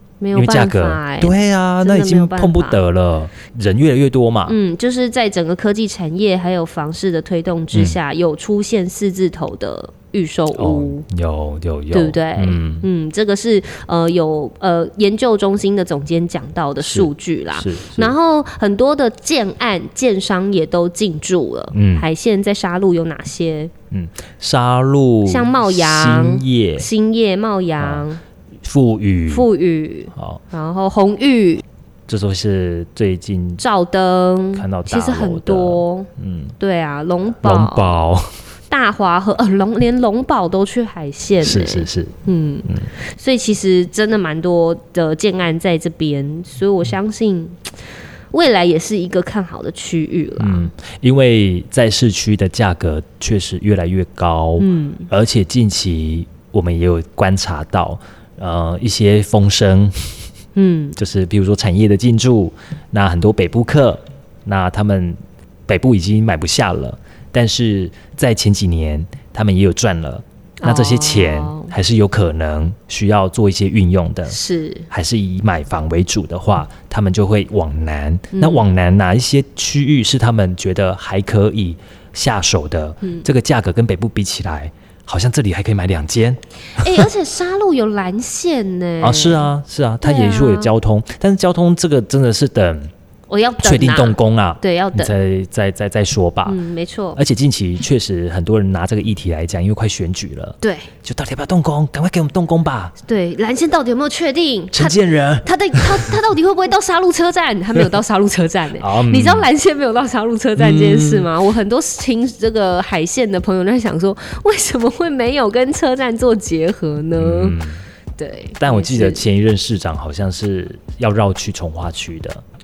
没因有为价办格法、欸，，对啊，真的那已没经有办碰不法得了，人越来越多嘛，嗯，就是在整个科技产业还有房市的推动之下，有出现四字头的预售嗯哦屋。，有有有，对不对？嗯，这个是呃有呃研究中心的总监讲到的数据啦。是，是啊然后很多的建案建商也都进驻了。嗯海线在沙鹿有哪些？沙鹿、像茂阳兴业、兴业、茂嗯阳、富裕，富宇，好，然后红玉、这都是最近照灯，看到大其实楼很的多。嗯，对啊，龙龙宝、宝。大华和 呃龙，连龙宝都去海线、欸，是是是，嗯，所以其实真的蛮多的建案在这边，所以我相信。未来也是一个看好的区域了。嗯，因为在市区的价格确实越来越高，嗯，而且近期我们也有观察到，呃，一些风声，嗯，就是比如说产业的进驻，那很多北部客，那他们北部已经买不下了，但是在前几年他们也有赚了，那这些钱哦还是有可能需要做一些运用的。是还是以买房为主的话，他们就会往南。嗯那往南哪一些区域是他们觉得还可以下手的？嗯这个价格跟北部比起来，好像这里还可以买两间、哎、而且沙鹿有蓝线呢、啊！是，啊，是啊，它嗯对也说有啊交通，但是交通这个真的是等我要等、啊、确定动，工啊，对，要你等。再再再再说吧。嗯，没错，而且近期确实很多人拿这个议题来讲，因为快选举了，对就到底要不要动工？赶快给我们动工吧，对，蓝线到底有没有确定？陈他建仁。他的他他到底会不会到沙鹿车站？他没有到沙鹿车站呢、欸啊 嗯你知道蓝线没有到沙鹿车站这件事吗？我很多听这个海线的朋友在想说，为什么会没有跟车站做结合呢？对，嗯但我记得也是前一任市长好像是要绕去从化区的，